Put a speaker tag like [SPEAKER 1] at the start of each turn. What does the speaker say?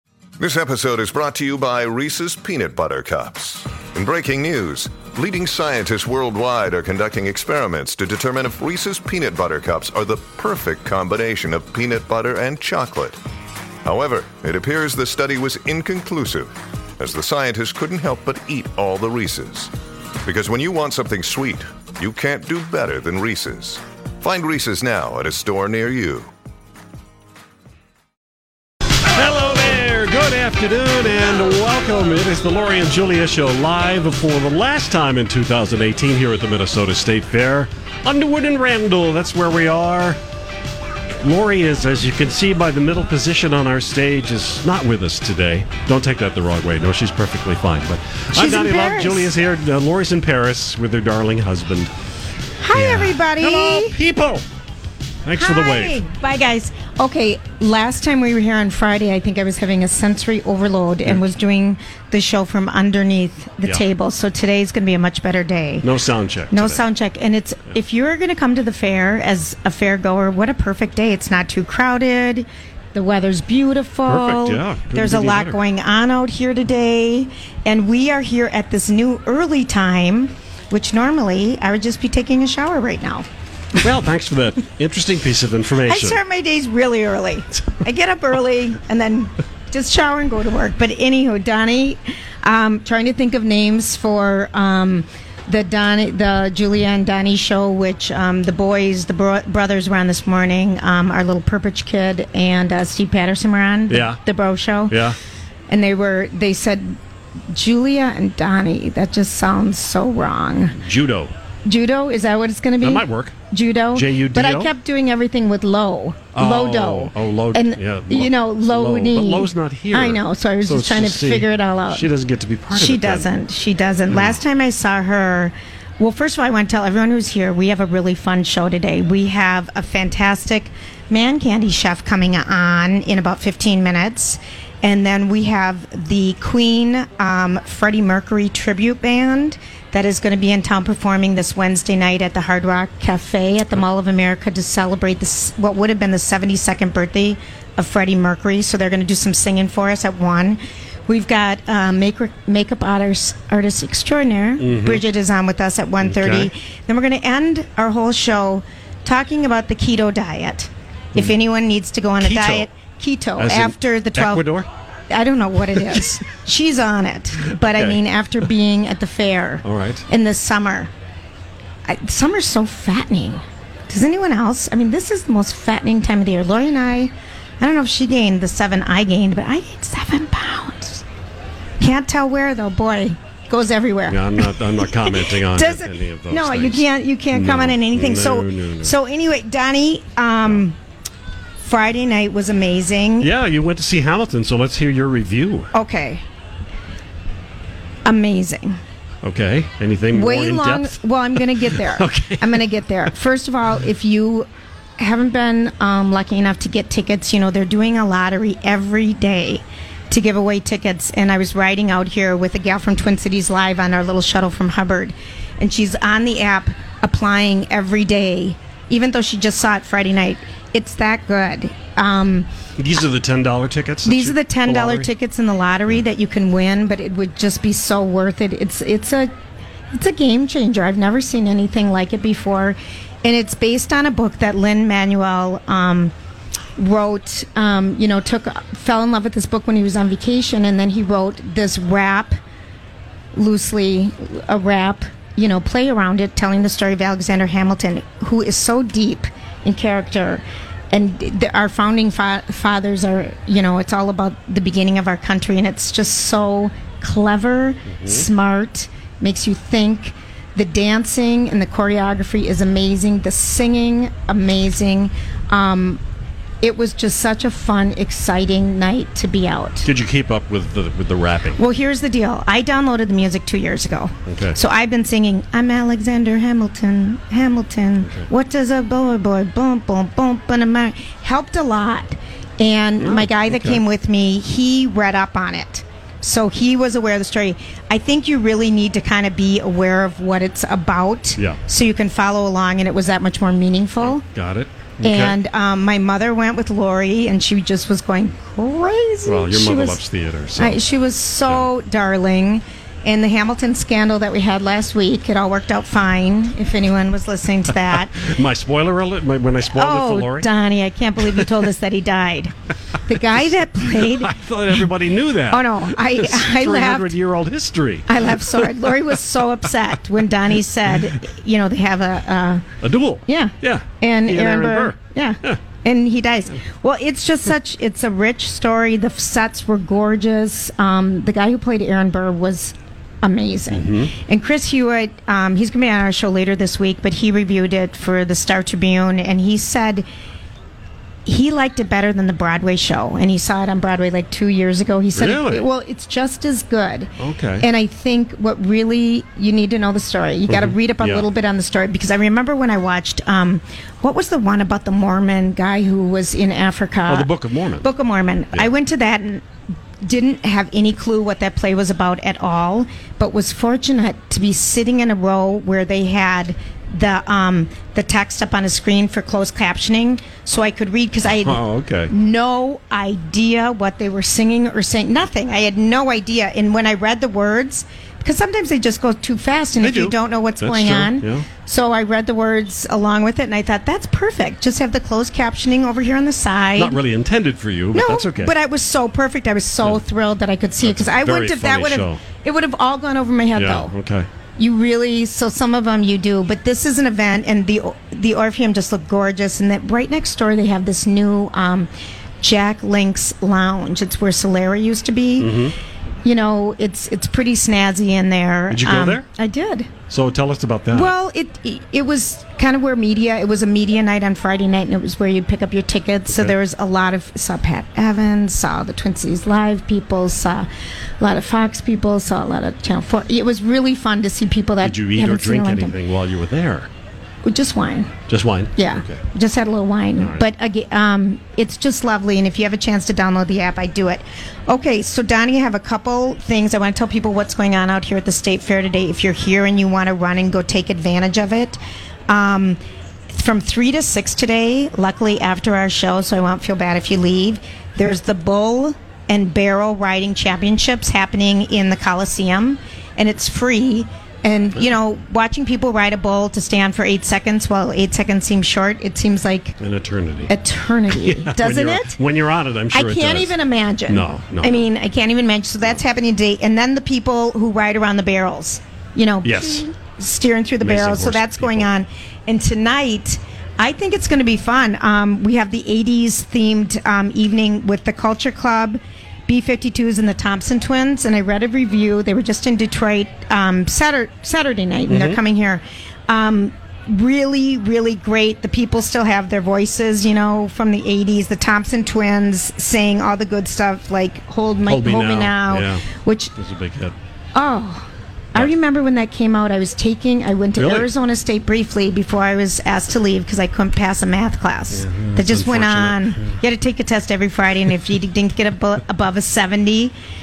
[SPEAKER 1] This episode is brought to you by Reese's Peanut Butter Cups. In breaking news, leading scientists worldwide are conducting experiments to determine if Reese's Peanut Butter Cups are the perfect combination of peanut butter and chocolate. However, it appears the study was inconclusive, as the scientists couldn't help but eat all the Reese's. Because when you want something sweet, you can't do better than Reese's. Find Reese's now at a store near you.
[SPEAKER 2] Hello there. Good afternoon and welcome. It is the Lori and Julia Show live for the last time in 2018 here at the Minnesota State Fair. Underwood and Randall, that's where we are. Lori is, as you can see by the middle position on our stage, is not with us today. Don't take that the wrong way. No, she's perfectly fine. But I'm
[SPEAKER 3] She's in
[SPEAKER 2] Donnie Love.
[SPEAKER 3] Paris.
[SPEAKER 2] Julia's here. Uh, Lori's in Paris with her darling husband.
[SPEAKER 3] Hi, everybody.
[SPEAKER 2] Hello, people. Thanks for the wave.
[SPEAKER 3] Hi. Bye, guys. Okay, last time we were here on Friday, I think I was having a sensory overload and was doing the show from underneath the
[SPEAKER 2] Mm. Yeah.
[SPEAKER 3] table. So today's going to be a much better day.
[SPEAKER 2] No sound check.
[SPEAKER 3] No
[SPEAKER 2] today.
[SPEAKER 3] sound check. And it's if you're going to come to the fair as a fair goer, what a perfect day. It's not too crowded. The weather's beautiful.
[SPEAKER 2] Perfect, yeah. Couldn't
[SPEAKER 3] There's
[SPEAKER 2] be
[SPEAKER 3] a
[SPEAKER 2] any
[SPEAKER 3] lot
[SPEAKER 2] better.
[SPEAKER 3] going on out here today. And we are here at this new early time, which normally I would just be taking a shower right now.
[SPEAKER 2] Well, thanks for that interesting piece of
[SPEAKER 3] I
[SPEAKER 2] information.
[SPEAKER 3] start my days really early. I get up early and then just shower and go to work. But anywho, Donnie, um, trying to think of names for um, the Donnie, the Julia and Donnie show, which um, the boys, the bro- brothers were on this morning. Um, our little Purpich kid and uh, Steve Patterson were on. the-
[SPEAKER 2] Yeah.
[SPEAKER 3] the Bro show.
[SPEAKER 2] Yeah.
[SPEAKER 3] and they were. They said. Julia and Donnie, that just sounds so wrong.
[SPEAKER 2] Judo.
[SPEAKER 3] Judo, is that what it's going to be?
[SPEAKER 2] That might work.
[SPEAKER 3] Judo.
[SPEAKER 2] J-U-D-O?
[SPEAKER 3] But I kept doing everything with low.
[SPEAKER 2] Oh,
[SPEAKER 3] low do.
[SPEAKER 2] oh, low-
[SPEAKER 3] And,
[SPEAKER 2] yeah, lo-
[SPEAKER 3] you know, low,
[SPEAKER 2] low. But
[SPEAKER 3] knee.
[SPEAKER 2] low's not here.
[SPEAKER 3] I know, so I was
[SPEAKER 2] So
[SPEAKER 3] just
[SPEAKER 2] it's
[SPEAKER 3] trying
[SPEAKER 2] just
[SPEAKER 3] to
[SPEAKER 2] see.
[SPEAKER 3] figure it all out.
[SPEAKER 2] She doesn't get to be part of
[SPEAKER 3] She
[SPEAKER 2] it then. Mm.
[SPEAKER 3] doesn't. She doesn't. Last time I saw her, well, first of all, I want to tell everyone who's here we have a really fun show today. We have a fantastic man candy chef coming on in about 15 minutes. And then we have the Queen um, Freddie Mercury tribute band that is going to be in town performing this Wednesday night at the Hard Rock Cafe at the Mall of America to celebrate this what would have been the 72nd birthday of Freddie Mercury. So they're going to do some singing for us at one. We've got uh, maker, makeup artist, artist extraordinaire Bridget is on with us at 1.30.
[SPEAKER 2] Mm-hmm. Okay.
[SPEAKER 3] Then we're going to end our whole show talking about the keto diet. If anyone needs to go on a
[SPEAKER 2] Mm-hmm. Keto.
[SPEAKER 3] diet, keto
[SPEAKER 2] As in
[SPEAKER 3] after the 12
[SPEAKER 2] Ecuador?
[SPEAKER 3] I don't know what it is. She's on it. But I
[SPEAKER 2] Okay.
[SPEAKER 3] mean, after being at the fair
[SPEAKER 2] All right.
[SPEAKER 3] in the summer, I, summer's so fattening. Does anyone else? I mean, this is the most fattening time of the year. Lori and I, I don't know if she gained the seven I gained, but I gained seven pounds. Can't tell where, though. Boy, goes everywhere.
[SPEAKER 2] Yeah, I'm not. I'm not commenting on
[SPEAKER 3] Does it-
[SPEAKER 2] any of those.
[SPEAKER 3] no, you
[SPEAKER 2] things.
[SPEAKER 3] can't. You can't
[SPEAKER 2] No.
[SPEAKER 3] comment on anything. so,
[SPEAKER 2] No, no, no.
[SPEAKER 3] so anyway, Donnie, um, Friday night was amazing.
[SPEAKER 2] Yeah, you went to see Hamilton, so let's hear your review.
[SPEAKER 3] Okay. Amazing.
[SPEAKER 2] Okay. Anything more
[SPEAKER 3] Way
[SPEAKER 2] in
[SPEAKER 3] long.
[SPEAKER 2] depth?
[SPEAKER 3] Well, I'm going to get there.
[SPEAKER 2] Okay.
[SPEAKER 3] I'm going to get there. First of all, if you haven't been um, lucky enough to get tickets, you know, they're doing a lottery every day to give away tickets. And I was riding out here with a gal from Twin Cities Live on our little shuttle from Hubbard. And she's on the app applying every day, even though she just saw it Friday night. It's that good. Um,
[SPEAKER 2] These are the ten dollar tickets. that
[SPEAKER 3] these
[SPEAKER 2] you-
[SPEAKER 3] are the ten dollar
[SPEAKER 2] lottery?
[SPEAKER 3] tickets in the lottery that you can win, but it would just be so worth it. It's it's a it's a game changer. I've never seen anything like it before, and it's based on a book that Lynn Manuel um, wrote. Um, you know, took fell in love with this book when he was on vacation, and then he wrote this rap loosely a rap, you know, play around it, telling the story of Alexander Hamilton, who is so deep in character. And th- our founding fa- fathers are, you know, it's all about the beginning of our country, and it's just so clever, smart, makes you think. The dancing and the choreography is amazing. The singing, amazing. Um, it was just such a fun, exciting night to be out.
[SPEAKER 2] Did you keep up with the with the rapping?
[SPEAKER 3] Well, here's the deal. I downloaded the music two years ago.
[SPEAKER 2] Okay.
[SPEAKER 3] So I've been singing, I'm Alexander Hamilton, Hamilton. What does a boy, boy, boom, boom, boom, boom, boom. Helped a lot. And my guy that
[SPEAKER 2] okay.
[SPEAKER 3] came with me, he read up on it. So he was aware of the story. I think you really need to kind of be aware of what it's about
[SPEAKER 2] Yeah.
[SPEAKER 3] so you can follow along, and it was that much more meaningful.
[SPEAKER 2] Got it.
[SPEAKER 3] And um, my mother went with Lori, and she just was going crazy.
[SPEAKER 2] well, your
[SPEAKER 3] She
[SPEAKER 2] mother
[SPEAKER 3] was-
[SPEAKER 2] loves theater, so
[SPEAKER 3] I, she was so darling. And the Hamilton scandal that we had last week, it all worked out fine. If anyone was listening to that,
[SPEAKER 2] my spoiler alert. My, when I spoiled it for
[SPEAKER 3] oh
[SPEAKER 2] Lori,
[SPEAKER 3] Donnie, I can't believe you told us that he died. The guy that played,
[SPEAKER 2] I thought everybody knew that.
[SPEAKER 3] oh no, I I
[SPEAKER 2] three
[SPEAKER 3] laughed.
[SPEAKER 2] hundred year old history.
[SPEAKER 3] I laughed so hard. Lori was so upset when Donnie said, you know, they have a. Uh,
[SPEAKER 2] A duel.
[SPEAKER 3] Yeah.
[SPEAKER 2] Yeah.
[SPEAKER 3] And
[SPEAKER 2] He
[SPEAKER 3] Aaron, Burr.
[SPEAKER 2] Burr.
[SPEAKER 3] Yeah. And he dies. Well, it's just such. It's a rich story. The f- sets were gorgeous. Um, the guy who played Aaron Burr was amazing.
[SPEAKER 2] Mm-hmm.
[SPEAKER 3] And Chris Hewitt, um, he's going to be on our show later this week, but he reviewed it for the Star Tribune, and he said he liked it better than the Broadway show, and he saw it on Broadway like two years ago. He said,
[SPEAKER 2] Really?
[SPEAKER 3] "Well, it's just as good."
[SPEAKER 2] Okay.
[SPEAKER 3] And I think what really you need to know the story. You got to read up a
[SPEAKER 2] Mm-hmm. Yeah.
[SPEAKER 3] little bit on the story because I remember when I watched um, what was the one about the Mormon guy who was in Africa?
[SPEAKER 2] Oh, the Book of Mormon.
[SPEAKER 3] Book of Mormon. I went to that and didn't have any clue what that play was about at all, but was fortunate to be sitting in a row where they had the um, the text up on a screen for closed captioning, so I could read because I had
[SPEAKER 2] Oh, okay.
[SPEAKER 3] no idea what they were singing or saying. Nothing. I had no idea. And when I read the words, because sometimes they just go too fast, and
[SPEAKER 2] They
[SPEAKER 3] if
[SPEAKER 2] do.
[SPEAKER 3] you don't know what's
[SPEAKER 2] That's
[SPEAKER 3] going
[SPEAKER 2] true,
[SPEAKER 3] on,
[SPEAKER 2] yeah.
[SPEAKER 3] so I read the words along with it, and I thought that's perfect. Just have the closed captioning over here on the side.
[SPEAKER 2] Not really intended for you, but
[SPEAKER 3] No,
[SPEAKER 2] that's okay.
[SPEAKER 3] but I was so perfect. I was so thrilled that I could see it because I
[SPEAKER 2] very
[SPEAKER 3] wouldn't have
[SPEAKER 2] funny
[SPEAKER 3] that would
[SPEAKER 2] show.
[SPEAKER 3] have it would have all gone over my head
[SPEAKER 2] yeah.
[SPEAKER 3] though.
[SPEAKER 2] Okay.
[SPEAKER 3] You really so some of them you do, but this is an event, and the the Orpheum just looked gorgeous. And that right next door they have this new um, Jack Link's Lounge. It's where Solera used to be. You know, it's it's pretty snazzy in there.
[SPEAKER 2] Mm-hmm.
[SPEAKER 3] Um,
[SPEAKER 2] Did you go there?
[SPEAKER 3] I did.
[SPEAKER 2] So tell us about that.
[SPEAKER 3] Well, it it was kind of where media. It was a media night on Friday night, and it was where you'd pick up your tickets. So
[SPEAKER 2] Okay.
[SPEAKER 3] there was a lot of saw Pat Evans, saw the Twin Cities Live people, saw a lot of Fox people, saw a lot of Channel Four. It was really fun to see people that
[SPEAKER 2] did you eat
[SPEAKER 3] haven't
[SPEAKER 2] or drink
[SPEAKER 3] seen in a long time.
[SPEAKER 2] anything while you were there?
[SPEAKER 3] Just wine.
[SPEAKER 2] Just wine.
[SPEAKER 3] Yeah,
[SPEAKER 2] Okay.
[SPEAKER 3] just had a little wine,
[SPEAKER 2] right.
[SPEAKER 3] but again, um, it's just lovely. And if you have a chance to download the app, I do it. Okay, so Donnie, I have a couple things I want to tell people what's going on out here at the State Fair today. If you're here and you want to run and go take advantage of it, um, from three to six today. Luckily, after our show, so I won't feel bad if you leave. There's the bull and barrel riding championships happening in the Coliseum, and it's free. And you know, watching people ride a bull to stand for eight seconds, while eight seconds seems short, it seems like
[SPEAKER 2] An eternity.
[SPEAKER 3] eternity,
[SPEAKER 2] when
[SPEAKER 3] doesn't
[SPEAKER 2] you're-
[SPEAKER 3] it?
[SPEAKER 2] When you're on it, I'm
[SPEAKER 3] I
[SPEAKER 2] sure it
[SPEAKER 3] can't
[SPEAKER 2] does.
[SPEAKER 3] even imagine.
[SPEAKER 2] No, no.
[SPEAKER 3] I mean, I can't even imagine. So that's happening today, and then the people who ride around the barrels, you know,
[SPEAKER 2] Yes.
[SPEAKER 3] steering through the
[SPEAKER 2] Amazing
[SPEAKER 3] barrels. So
[SPEAKER 2] horse
[SPEAKER 3] that's going
[SPEAKER 2] people.
[SPEAKER 3] on. And tonight, I think it's going to be fun. Um, we have the '80s themed um, evening with the Culture Club. B52s and the Thompson twins, and I read a review. They were just in Detroit um, Saturday, Saturday night,
[SPEAKER 2] Mm-hmm.
[SPEAKER 3] and they're coming here. Um, really, really great. The people still have their voices, you know, from the 80s. The Thompson twins saying all the good stuff like Hold My
[SPEAKER 2] Hold Me
[SPEAKER 3] Hold Me
[SPEAKER 2] Now,
[SPEAKER 3] Now,
[SPEAKER 2] yeah.
[SPEAKER 3] which
[SPEAKER 2] That's a big hit.
[SPEAKER 3] Oh, I remember when that came out. I was taking. I went to
[SPEAKER 2] Really?
[SPEAKER 3] Arizona State briefly before I was asked to leave because I couldn't pass a math class. that just went on.
[SPEAKER 2] hmm, unfortunate.
[SPEAKER 3] You had to take a test every Friday, and if you didn't get abo- above a seventy,